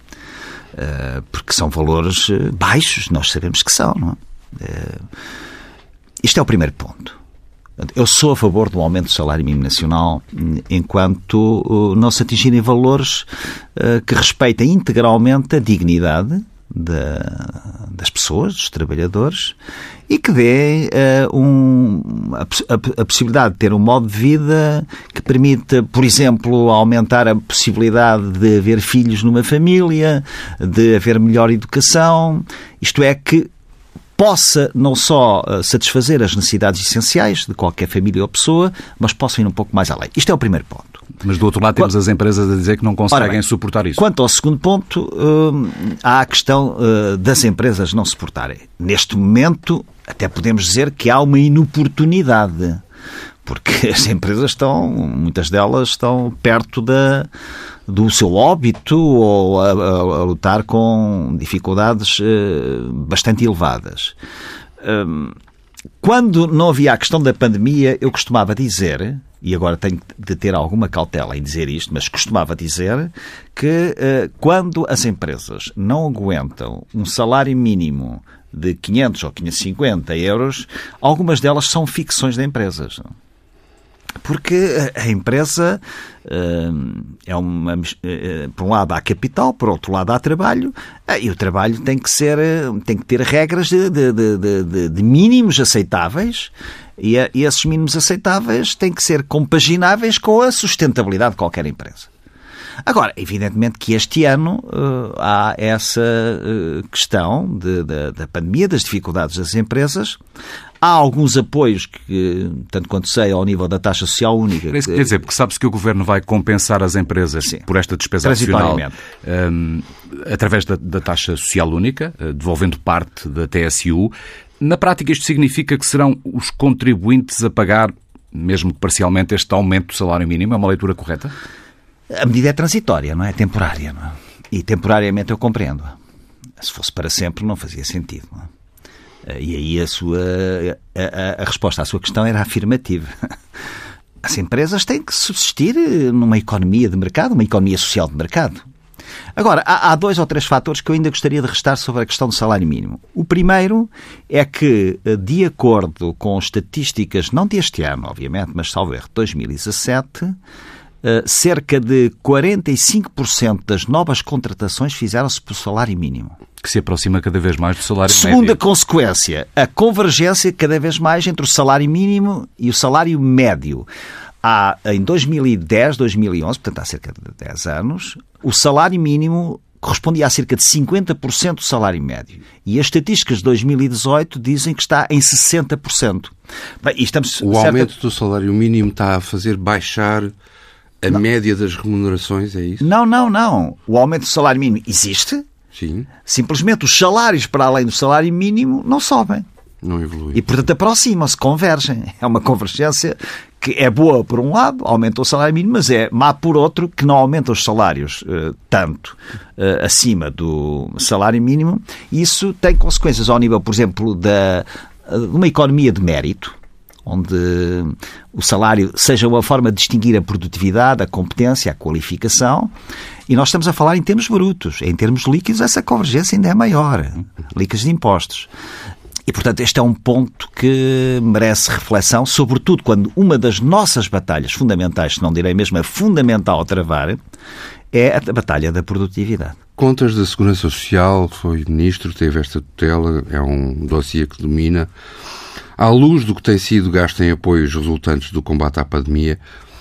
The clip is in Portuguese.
Porque são valores baixos, nós sabemos que são. Não é? Isto é o primeiro ponto. Eu sou a favor do aumento do salário mínimo nacional enquanto uh, não se atingirem valores uh, que respeitem integralmente a dignidade das pessoas, dos trabalhadores, e que dê a, a, possibilidade de ter um modo de vida que permita, por exemplo, aumentar a possibilidade de haver filhos numa família, de haver melhor educação, isto é, que possa não só eh, satisfazer as necessidades essenciais de qualquer família ou pessoa, mas possa ir um pouco mais além. Isto é o primeiro ponto. Mas do outro lado temos as empresas a dizer que não conseguem bem, suportar isso. Quanto ao segundo ponto, hum, há a questão uh, das empresas não suportarem. Neste momento, até podemos dizer que há uma inoportunidade porque as empresas estão, muitas delas estão perto da, do seu óbito ou a, a, a lutar com dificuldades uh, bastante elevadas. Um, quando não havia a questão da pandemia, eu costumava dizer, e agora tenho de ter alguma cautela em dizer isto, mas costumava dizer que uh, quando as empresas não aguentam um salário mínimo de 500 ou 550 euros, algumas delas são ficções de empresas. Porque a empresa uh, é uma. Uh, por um lado há capital, por outro lado há trabalho, uh, e o trabalho tem que ser. tem que ter regras de, de, de, de mínimos aceitáveis. E, e esses mínimos aceitáveis têm que ser compagináveis com a sustentabilidade de qualquer empresa. Agora, evidentemente que este ano uh, há essa uh, questão de, de, da pandemia, das dificuldades das empresas. Há alguns apoios que, tanto quanto sei, ao nível da taxa social única. Quer dizer, porque sabe-se que o Governo vai compensar as empresas Sim. por esta despesa adicional um, através da, da, taxa social única, uh, devolvendo parte da TSU. Na prática, isto significa que serão os contribuintes a pagar, mesmo parcialmente, este aumento do salário mínimo? É uma leitura correta? A medida é transitória, não é? Temporária. Não é? E temporariamente eu compreendo. Se fosse para sempre, não fazia sentido. Não é? E aí a sua a, a, a, resposta à sua questão era afirmativa. As empresas têm que subsistir numa economia de mercado, uma economia social de mercado. Agora, há, há, dois ou três fatores que eu ainda gostaria de restar sobre a questão do salário mínimo. O primeiro é que, de acordo com estatísticas, não deste ano, obviamente, mas salvo erro, 2017, eh, cerca de 45% das novas contratações fizeram-se por salário mínimo. Que se aproxima cada vez mais do salário Segunda médio. Segunda consequência, a convergência cada vez mais entre o salário mínimo e o salário médio. Há, em 2010, 2011, portanto há cerca de 10 anos, o salário mínimo correspondia a cerca de 50% do salário médio. E as estatísticas de 2018 dizem que está em 60%. Bem, estamos, o cerca... aumento do salário mínimo está a fazer baixar a não. média das remunerações, é isso? Não, não, não. O aumento do salário mínimo existe. Sim. Simplesmente os salários para além do salário mínimo não sobem. Não evolui. E, portanto, aproximam-se, convergem. É uma convergência que é boa por um lado, aumenta o salário mínimo, mas é má por outro, que não aumenta os salários uh, tanto uh, acima do salário mínimo. Isso tem consequências ao nível, por exemplo, da, de uma economia de mérito onde o salário seja uma forma de distinguir a produtividade, a competência, a qualificação. E nós estamos a falar em termos brutos. Em termos líquidos, essa convergência ainda é maior. Líquidos de impostos. E, portanto, este é um ponto que merece reflexão, sobretudo quando uma das nossas batalhas fundamentais, se não direi mesmo a fundamental a travar, é a batalha da produtividade. Contas da Segurança Social, foi ministro, teve esta tutela, é um dossiê que domina. À luz do que tem sido gasto em apoios resultantes do combate à pandemia,